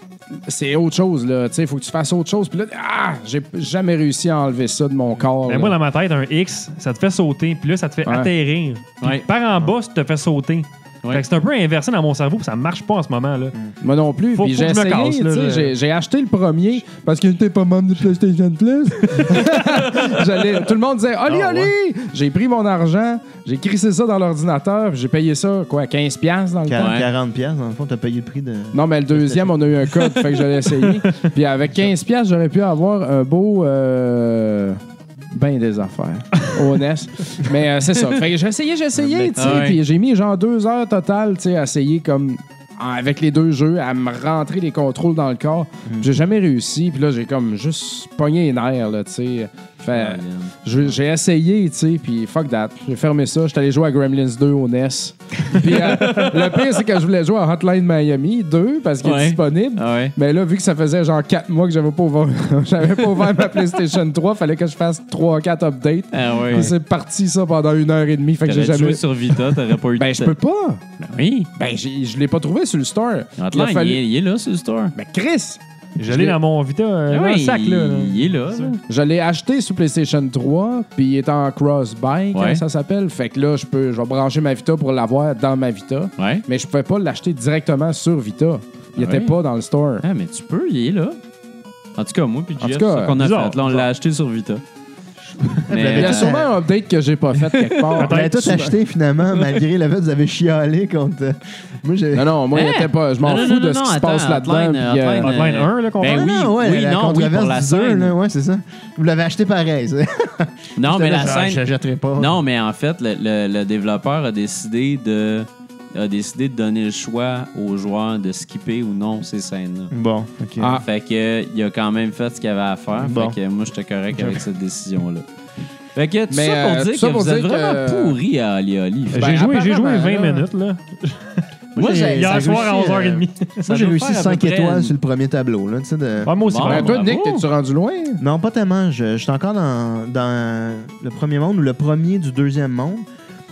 c'est autre chose, là. Tu sais, faut que tu fasses autre chose. Puis là, ah, j'ai jamais réussi à enlever ça de mon corps. Ben, là. moi, dans ma tête, un X, ça te fait sauter, puis là, ça te fait Ouais. atterrir. Puis Ouais. par en bas, ça te fait sauter. Ouais. Fait que c'est un peu inversé dans mon cerveau, puis ça marche pas en ce moment. là. Moi non plus. Faut- Puis faut j'ai que je me essayé, casse, là, tu sais, je- j'ai- j'ai acheté le premier parce que j'étais pas membre du PlayStation Plus. J'allais- tout le monde disait Oli, Ah, Oli! J'ai pris mon argent, j'ai crissé ça dans l'ordinateur, puis j'ai payé ça, quoi, 15$ piastres dans le temps. 40, 40 piastres, dans le fond, t'as payé le prix de... Non, mais le deuxième, on a eu un code, fait que j'allais essayer. Puis avec 15$, piastres, j'aurais pu avoir un beau. euh, ben des affaires, honnête. Mais euh, c'est ça. Fait que j'ai essayé, j'ai essayé, tu sais. Ah ouais. Puis j'ai mis genre deux heures totales, tu sais, à essayer comme. en- Avec les deux jeux, à me rentrer les contrôles dans le corps. Mm. J'ai jamais réussi. Puis là, j'ai comme juste pogné les nerfs, là, tu sais. Fait. Je- J'ai essayé, tu sais, puis fuck that. J'ai fermé ça. J'étais allé jouer à Gremlins 2 au E NES. Puis euh, le pire, c'est que je voulais jouer à Hotline Miami 2 parce qu'il Ouais. est disponible. Ah ouais. Mais là, vu que ça faisait genre 4 mois que j'avais pas ouvert, j'avais pas ouvert ma PlayStation 3, fallait que je fasse 3-4 updates. Ah ouais. Puis c'est parti ça pendant une heure et demie. Fait que j'ai T'aurais jamais. joué sur Vita, t'aurais pas eu. de Ben, je temps. peux pas. Ben oui. Ben, j'ai- je l'ai pas trouvé sur le store. Il a Hotline, fallu- il, est, il est là sur le store. Ben, Chris, J'allais l'ai- dans mon Vita, euh, Ah dans le oui, sac. il, Là, là. il est là. là. Je l'ai acheté sur PlayStation 3, puis il est en cross-buy, quand Ouais. ça s'appelle. Fait que là, je peux, je vais brancher ma Vita pour l'avoir dans ma Vita. Ouais. Mais je pouvais pas l'acheter directement sur Vita. Ah Il ouais? était pas dans le store. Ah, mais tu peux, il est là. En tout cas, moi puis En Jeff, tout cas, c'est ça qu'on a bizarre, fait. Là, on l'a bizarre. acheté sur Vita. l'avez Il y Euh, a sûrement un update que j'ai pas fait quelque part. Vous l'avez tout acheté, finalement, malgré le fait que vous avez chialé contre... euh, Moi, j'ai... Non, non, moi, il Hein? était pas. Je m'en Non, non, fous non, de non, ce qui se attends, passe là-dedans. Hotline, puis, euh, Hotline, Hotline euh, 1, là, qu'on ben parle. oui, Ah ouais, oui, la non, oui, controverse pour la du jeu, scène. là, ouais, c'est ça. Vous l'avez acheté pareil, ça. Non, mais la Ah, Je scène. l'achèterai pas. Non, mais en fait, le, le- le développeur a décidé de a décidé de donner le choix aux joueurs de skipper ou non ces scènes-là. Bon, OK. Ah. Fait que il a quand même fait ce qu'il avait à faire. Bon. Fait que moi, j'étais correct avec cette décision-là. Fait que tout Mais, ça euh, pour dire tout ça que pour vous êtes dire vraiment que- euh, pourri à Ali Ali. J'ai Ben, joué, j'ai joué 20 apparemment, là. minutes. Là. Moi, j'ai- ça Hier soir réussit, à euh, 11h30. Moi, j'ai doit réussi faire à 5 peu près étoiles une- sur le premier tableau. Là, tu sais, de... Ouais, moi aussi, Bon, par Ben, exemple. toi, bravo. Nick, t'es-tu rendu loin? Non, pas tellement. Je, je suis encore dans, dans le premier monde ou le premier du deuxième monde.